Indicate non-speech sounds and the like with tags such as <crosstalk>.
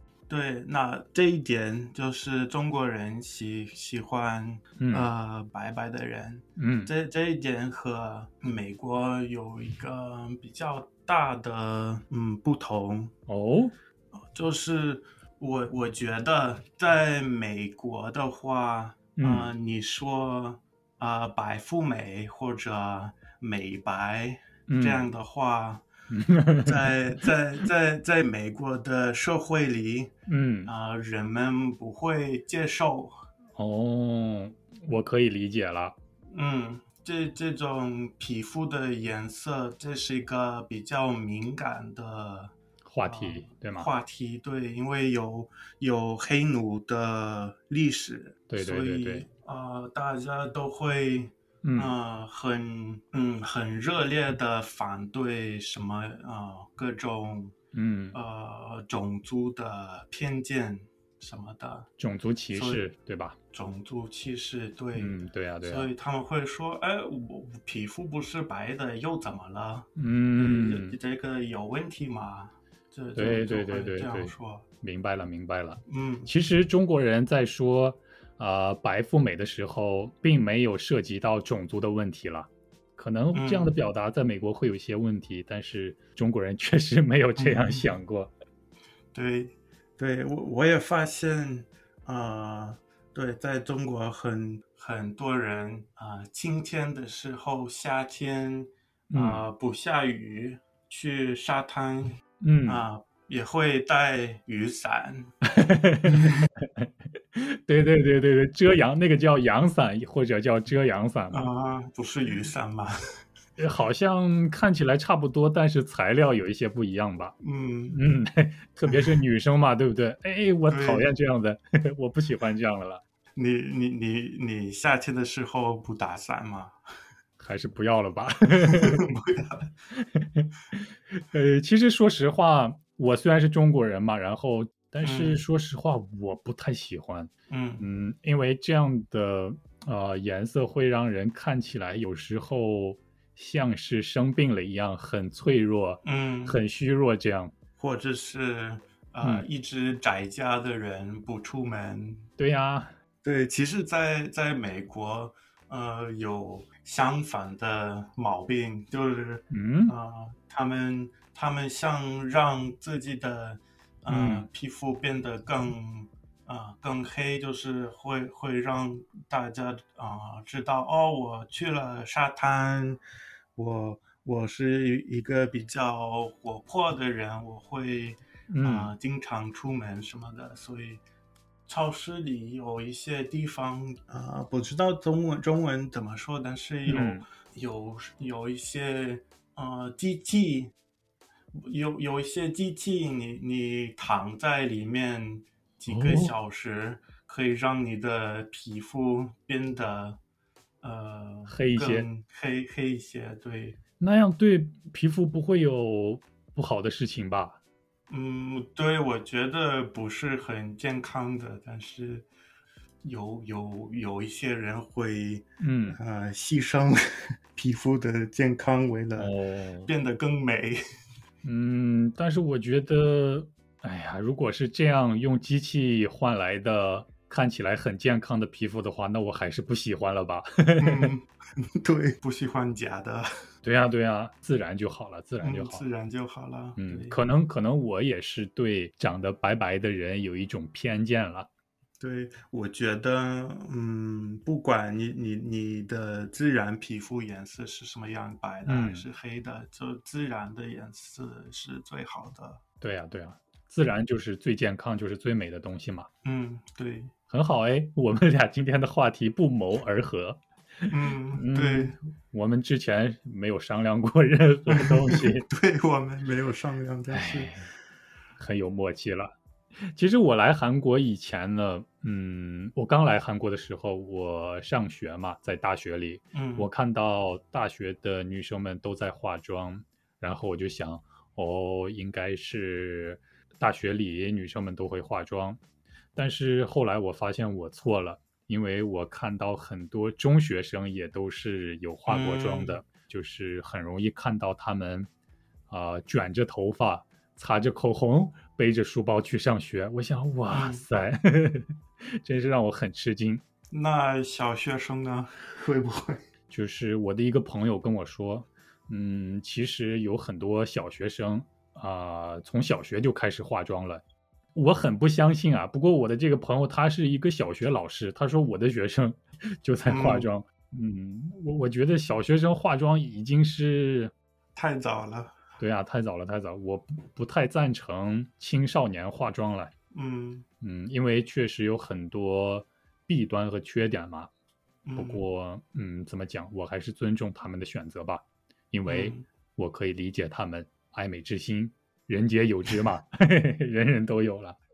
对，那这一点就是中国人喜喜欢嗯、呃白白的人，嗯，这这一点和美国有一个比较大的嗯不同，哦，就是我我觉得在美国的话，嗯呃，你说呃白富美或者美白嗯这样的话， <laughs> 在在在在美国的社会里，嗯啊、人们不会接受，哦，我可以理解了。嗯。这这种皮肤的颜色，这是一个比较敏感的话题、对吗？啊话题，对，因为有有黑奴的历史，对对对所对以呃，大家都会嗯呃很嗯很热烈的反对什么呃各种嗯，呃种族的偏见什么的，种族歧所以视对吧？种族歧视，对。嗯，对呀、对呀、所以他们会说：“哎，我皮肤不是白的，又怎么了？嗯这，这个有问题吗？”这就对就对对会对这对样说。明白了，明白了。嗯其实中国人在说呃白富美的时候，并没有涉及到种族的问题了。可能这嗯样的表达在美国会有一些问题，但是中国人确实没有这样嗯想过。，对，对我我也发现，呃，对，在中国很很多人啊、呃，今天的时候夏天啊、呃不下雨，去沙滩嗯啊、也会带雨伞。对对对对对，遮阳那个叫阳伞或者叫遮阳伞嘛，啊、不是雨伞吧？呃好像看起来差不多，但是材料有一些不一样吧。嗯，嗯， <laughs> 特别是女生嘛，对不对？哎，我对讨厌这样的， <laughs> 我不喜欢这样的了，你你你你夏天的时候不打伞吗？还是不要 <laughs> 了吧。不打。呃，其实说实话，我虽然是中国人嘛，然后但是嗯说实话，我不太喜欢。嗯嗯，因为这样的呃颜色会让人看起来有时候像是生病了一样，很脆弱，嗯，很虚弱这样。或者是呃、嗯一直宅家的人不出门。对呀、对，其实在，在美国，呃，有相反的毛病，就是嗯呃，他们他们想让自己的呃、嗯皮肤变得更呃更黑，就是会会让大家啊、呃知道哦，我去了沙滩，我我是一个比较活泼的人，我会啊、嗯经常出门什么的，所以。超市里有一些地方啊、呃，不知道中文中文怎么说，但是有、嗯有有一些呃机器，有有一些机器你，你躺在里面几哦个小时，可以让你的皮肤变得呃黑一些，更黑黑一些。对，那样对皮肤不会有不好的事情吧？嗯，对，我觉得不是很健康的，但是有有有一些人会 <laughs> 嗯，呃牺牲皮肤的健康为了哦，变得更美。嗯，但是我觉得，哎呀，如果是这样用机器换来的看起来很健康的皮肤的话，那我还是不喜欢了吧。 <laughs> 嗯，对，不喜欢假的，对呀、对呀、自然就好了，自然就嗯，好。自然就好了。嗯，对可能可能我也是对长得白白的人有一种偏见了。对，我觉得，嗯，不管你你你的自然皮肤颜色是什么样，白的还嗯是黑的，就自然的颜色是最好的。对呀、对呀、自然就是最健康，就是最美的东西嘛。嗯，对，很好哎，我们俩今天的话题不谋而合。嗯，对，嗯我们之前没有商量过 <laughs> 任何东西。对我们没有商量，但是，哎，很有默契了。其实我来韩国以前呢，嗯，我刚来韩国的时候，我上学嘛，在大学里，嗯，我看到大学的女生们都在化妆，然后我就想，哦，应该是大学里女生们都会化妆。但是后来我发现我错了，因为我看到很多中学生也都是有化过妆嗯的，就是很容易看到他们啊、卷着头发，擦着口红，背着书包去上学。我想，哇嗯塞， <laughs> 真是让我很吃惊。那小学生呢，会不会？就是我的一个朋友跟我说，嗯，其实有很多小学生啊、从小学就开始化妆了。我很不相信啊，不过我的这个朋友他是一个小学老师，他说我的学生 <laughs> 就在化嗯妆。嗯，我我觉得小学生化妆已经是，太早了，对啊，太早了，太早，我不不太赞成青少年化妆了。嗯，嗯，因为确实有很多弊端和缺点嘛。不嗯，过，嗯，怎么讲，我还是尊重他们的选择吧，因为嗯我可以理解他们爱美之心，人皆有之嘛， <laughs> 人人都有了。